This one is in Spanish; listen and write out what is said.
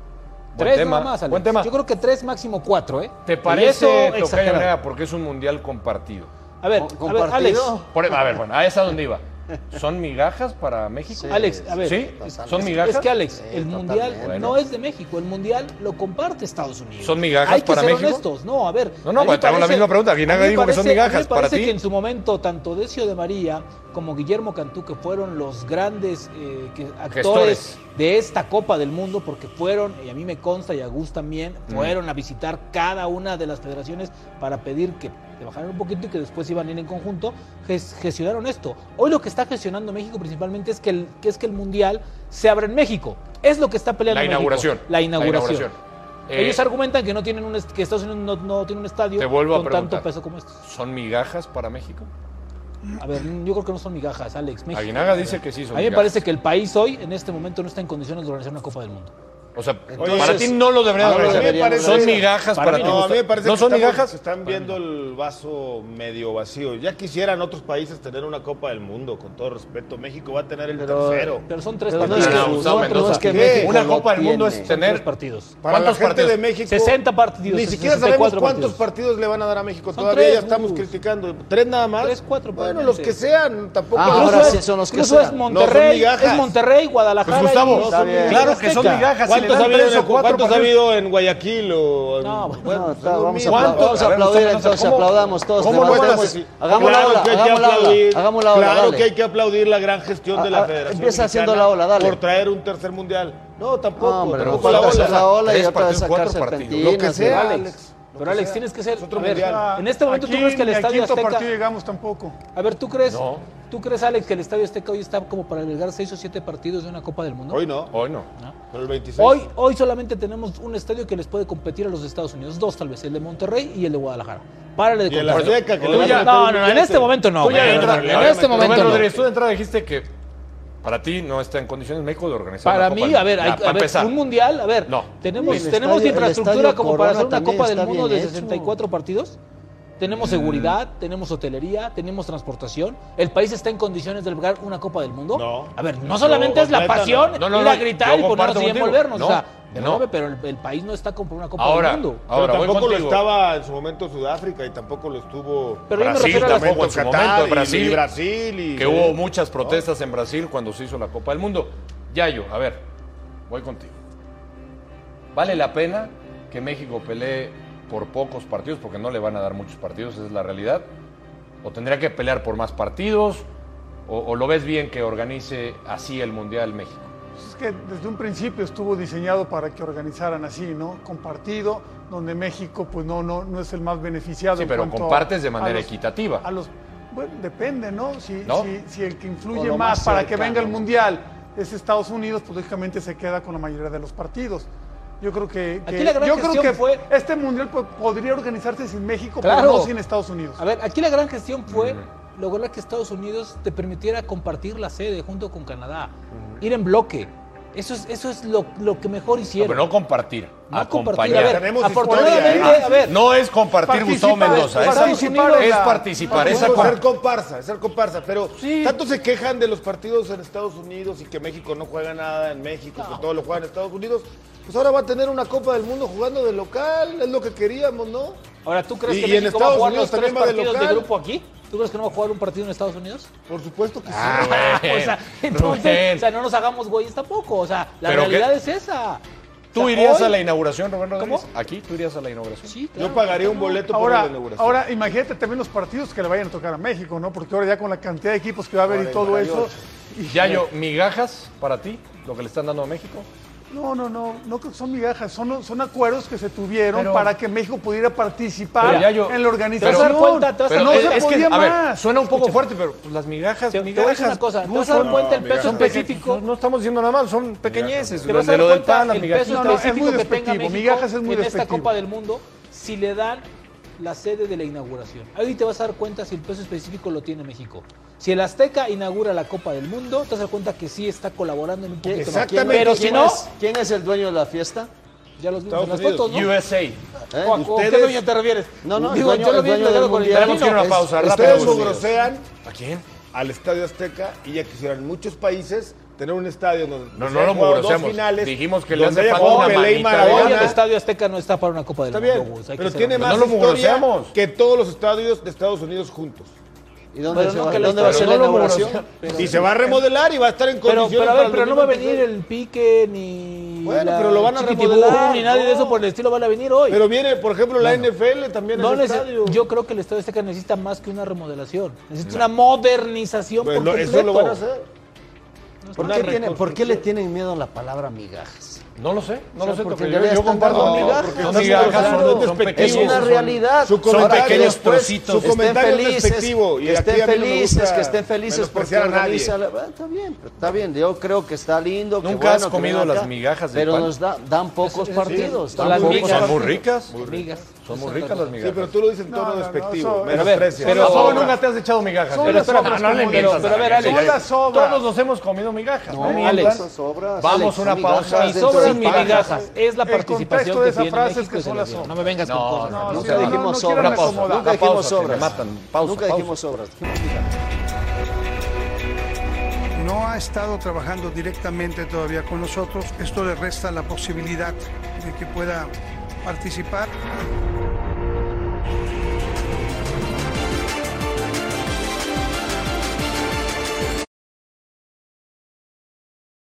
Buen Tres tema, nada más, Alex. buen tema. Yo creo que tres, máximo cuatro, ¿eh? ¿Te Y eso parece, Tocayo exagerado. Nea, porque es un mundial compartido? A ver, a ver, ¿Compartido? Alex. Por- a ver, bueno, ahí es a donde iba. ¿Son migajas para México? Sí. Alex, a ver. ¿Sí? es- ¿Son migajas? Es que Alex, Sí, el mundial totalmente. no es de México, el mundial lo comparte Estados Unidos. ¿Son migajas Hay que para ser México? honestos, no, a ver. No, no, a mí pues, me te hago la misma pregunta. Guinaga a mí me dijo que son parece- a mí migajas me para parece ti. que en su momento tanto Decio de María como Guillermo Cantú que fueron los grandes eh, que- actores Gestores. de esta Copa del Mundo porque fueron, y a mí me consta y a Gus también, fueron a visitar cada una de las federaciones para pedir que le bajaran un poquito y que después iban a ir en conjunto, ges- gestionaron esto. Hoy lo que está gestionando México principalmente es que el, que es que el Mundial se abra en México. Es lo que está peleando La México. inauguración. La inauguración. Eh, Ellos argumentan que no tienen un est- que Estados Unidos no, no tiene un estadio Te vuelvo a con preguntar. tanto peso como estos. ¿Son migajas para México? A ver, yo creo que no son migajas, Alex. México. Aguinaga dice que sí son A mí me migajas. parece que el país hoy, en este momento, no está en condiciones de organizar una Copa del Mundo. O sea, Entonces, para ti no lo deberían a mí me organizar. parece- Son migajas para, para ti. mí No, a mí me parece ¿No que son estamos- migajas? están viendo el vaso medio vacío. Ya quisieran otros países tener una Copa del Mundo, con todo respeto. México va a tener el tercero. Pero son tres Pero no partidos. es que- No, no, Son Mendoza. tres- que son ¿Qué? México Una lo Copa del Mundo tiene. es tres tener partidos. Para la ¿Cuántos gente partidos? de México. 60 partidos, Ni siquiera sabemos 64 cuántos partidos. partidos le van a dar a México. Son Todavía tres, ya estamos Gus. criticando. ¿Tres nada más? Tres, cuatro, Bueno, los probablemente. que sean. Tampoco. Ah, Incluso ahora es- sí son los que incluso es serán. No son Monterrey, migajas. es Monterrey, Guadalajara. Pues, Gustavo, y- está bien. Claro que son Azteca. migajas. Si le ¿Cuántos, dan ha habido, tres en, o cuatro ¿cuántos ha partidos? habido en Guayaquil o en- No, bueno, Bueno, pues, está, lo vamos a mismo. apla- ¿Cuántos? vamos a A ver, aplaudir Gustavo, entonces, ¿cómo- aplaudamos todos. ¿Cómo no levantamos. estás así? Hagamos la Claro ola, que hay que hagamos la ola, aplaudir. hagamos la ola, Claro dale. que hay que aplaudir la gran gestión de Ah, la ah, Federación empieza haciendo Mexicana la ola, dale. Por traer un tercer mundial. No, tampoco. No, hombre, pero no por la falta hacer ola. la ola y Tres otra vez ¿eh? partidos, sacar cuatro serpentinas. partidos. Lo que sea, dale. Alex. Lo que Pero Alex, sea. tienes que ser. Es otro a ver, mundial. en este momento Aquí tú crees que el ni al Estadio quinto Azteca. partido llegamos tampoco. A ver, ¿tú crees? No. ¿Tú crees, Alex, que el Estadio Azteca hoy está como para albergar seis o siete partidos de una Copa del Mundo? Hoy no. Hoy no. Pero el 26. Hoy, hoy solamente tenemos un estadio que les puede competir a los Estados Unidos, dos tal vez, el de Monterrey y el de Guadalajara. Párale de Y el contar. Azteca, que le Tú van a ya- meter no, un no, no, en billete. este momento no. Tú ya güey, de no, no, entrada- no, a en ver, este Rubén momento no. Rodríguez, tú de entrada dijiste que para ti no está en condiciones México de organizar Para una mí, Copa. a ver, hay- Ah, a para ver, empezar. un mundial, a ver, No. tenemos, El tenemos estadio- el infraestructura estadio como para hacer Corona una Copa también del está Mundo de bien ¿eh? hecho. Mm. 64 partidos. Tenemos seguridad, tenemos hotelería, tenemos transportación. ¿El país está en condiciones de albergar una Copa del Mundo? No. A ver, no Yo, solamente es la completa, pasión, no. No, no, ir a no, gritar yo y ponernos comparto y contigo. envolvernos. o sea, No, perdóname, no. pero el, el país no está como para una Copa Ahora, del Mundo. ahora pero voy tampoco lo contigo. estaba en su momento Sudáfrica y tampoco lo estuvo Pero yo me Brasil refiero a las- tampoco en su momento. y- Brasil, y Brasil y- que hubo muchas protestas en Brasil cuando se hizo la Copa del Mundo. Yayo, a ver, voy contigo. ¿Vale la pena que México pelee por pocos partidos? Porque no le van a dar muchos partidos, esa es la realidad. ¿O tendría que pelear por más partidos? ¿O, o lo ves bien que organice así el Mundial México? Pues Es que desde un principio estuvo diseñado para que organizaran así, ¿no? Compartido, donde México pues no, no, no es el más beneficiado. Sí, en pero cuanto a- compartes de a manera los- equitativa. A los, bueno, depende, ¿no? Si, ¿No? si- si el que O influye lo más, más para que cercano. venga el Mundial es Estados Unidos, pues lógicamente se queda con la mayoría de los partidos. Yo creo que, Aquí que- la gran yo creo gestión que fue- este mundial pues, podría organizarse sin México, Claro. pero no sin Estados Unidos. A ver, aquí la gran gestión fue lograr que Estados Unidos te permitiera compartir la sede junto con Canadá, ir en bloque. Eso es, eso es lo, lo que mejor No, hicieron. pero no compartir, No compartir. acompañar. A ver, Tenemos afortunadamente, historia, ¿eh? a ver, No es compartir Gustavo Participar, Mendoza, es, participar en es la- participar, Es es ser acom- comparsa, es ser comparsa, pero tanto se quejan de los partidos en Estados Unidos y que México no juega nada en México, que todo lo juega en Estados Unidos. Pues ahora va a tener una Copa del Mundo jugando de local, es lo que queríamos, ¿no? Ahora, ¿tú crees Y- que y en México va a Estados jugar los Unidos tres también va de partidos de, local. grupo aquí? ¿Tú crees que no va a jugar un partido en Estados Unidos? Ah, Por supuesto que sí. o sea, entonces, o sea, no nos hagamos güeyes tampoco. O sea, la Pero realidad qué- es esa. ¿Tú O sea, irías hoy- a la inauguración, Rubén Rodríguez? ¿Aquí tú irías a la inauguración? Sí, claro. Yo pagaría un boleto por Ahora, la inauguración. ahora imagínate también los partidos que le vayan a tocar a México, ¿no? Porque ahora ya con la cantidad de equipos que va a haber y todo eso. 48. Ya yo, migajas para ti, lo que le están dando a México. No, no, no, no creo que son migajas, son, son acuerdos que se tuvieron Pero- para que México pudiera Pero participar ya yo- en la organización. Te vas a dar cuenta, te vas a Pero no es, se es que, podía a ver, más. suena un poco fuerte, pero pues, las migajas, Te, te voy a migajas. decir una cosa. ¿Te vas a son- dar cuenta el no, peso migajas. no, específico? no estamos diciendo nada mal, son pequeñeces. ¿Te vas a de dar lo del cuenta pan, las el migajas. peso No, no, es específico muy que tenga despectivo, México migajas es muy en esta despectivo. Copa del Mundo si le dan la sede de la inauguración? Ahí te vas a dar cuenta si el peso específico lo tiene México. Si el Azteca inaugura la Copa del Mundo, te vas a dar cuenta que sí está colaborando en un poquito más. Exactamente. Pero si ¿Quién no, es- ¿Quién es el dueño de la fiesta? ya los vimos en las Estados fotos, ¿no? USA. ¿Eh? ¿O a- o a qué Ustedes- dueño te refieres? No, no, el Digo, dueño- yo lo el vi dueño enojado del con el mundial. italiano. Tenemos que ir a una es- pausa, Ustedes rápido. grosean ¿A quién? al Estadio Azteca y ya quisieran muchos países tener un estadio donde No, se no hayan jugado lo dos mugroseamos. finales, Dijimos que le donde hace haya falta jugado una Pelé y manita de Maradona. Hoy el Estadio Azteca no está para una Copa del Está Mundo. bien, Gus, hay que pero ser tiene más honestos. No lo historia mugroseamos. que todos los estadios de Estados Unidos juntos. ¿Y dónde, Pero se no va, que la dónde va a ser historia- la no lo inauguración? y se va a remodelar y va a estar en Pero, condiciones pero a para ver, el pero no va a 2026. venir el pique ni. Bueno, la pero lo van a Chiquitibú, remodelar, Ni nadie de no. eso por el estilo van a venir hoy. Pero viene, por ejemplo, la NFL también No al neces- estadio. yo creo que el Estadio Azteca necesita más que una remodelación. Necesita una modernización Pues por no, completo. eso lo van a hacer. ¿Por Una qué, tiene- ¿Por qué le reconstrucción. tienen miedo a la palabra migajas? No lo sé, O no sea, lo sé. porque Tocayo. en realidad Yo están comparto dando migajas. migajas, Son están migajas, son, desperdiciando. son Es pequeños. una son- realidad. Su Son comentario pequeños después, trocitos. Su Estén comentario es felices, despectivo. Y que aquí estén a mí no me felices, gusta que estén felices porque menospreciar a nadie. organiza la- ah, está bien, pero está bien. Yo creo que está lindo. que Nunca bueno, has que comido venga las acá, migajas del Pero pan. nos da- dan pocos partidos. Son dan las pocos migas. Son partidos. muy ricas. Migas. Son muy Exacto. ricas las Sí, migajas. pero tú lo dices en No, tono no, no, despectivo. eso- Pero a ver, menosprecias. pero- Tú sobras. nunca te has echado migajas. Son Pero las espera, sobras no, no le como mientas dicen. a la Pero a ver, gente, Alex, ya- son las sobras. Todos nos hemos comido migajas. No, no mientas. Alex. esas obras, Vamos Alex, a una migajas pausa. dentro Y del sobran pan. mis migajas. Es la El participación contexto de que esa tiene frase es México que y se son la las dio. No obras. me vengas con No, cosas. no, No, no, Nunca no, no, dijimos no sobras. quieran Una pausa, acomodar. Nunca una dijimos pausa. que me sobras. matan. Pausa, Nunca pausa. dijimos sobras. No ha estado trabajando directamente todavía con nosotros. Esto le resta la posibilidad de que pueda participar.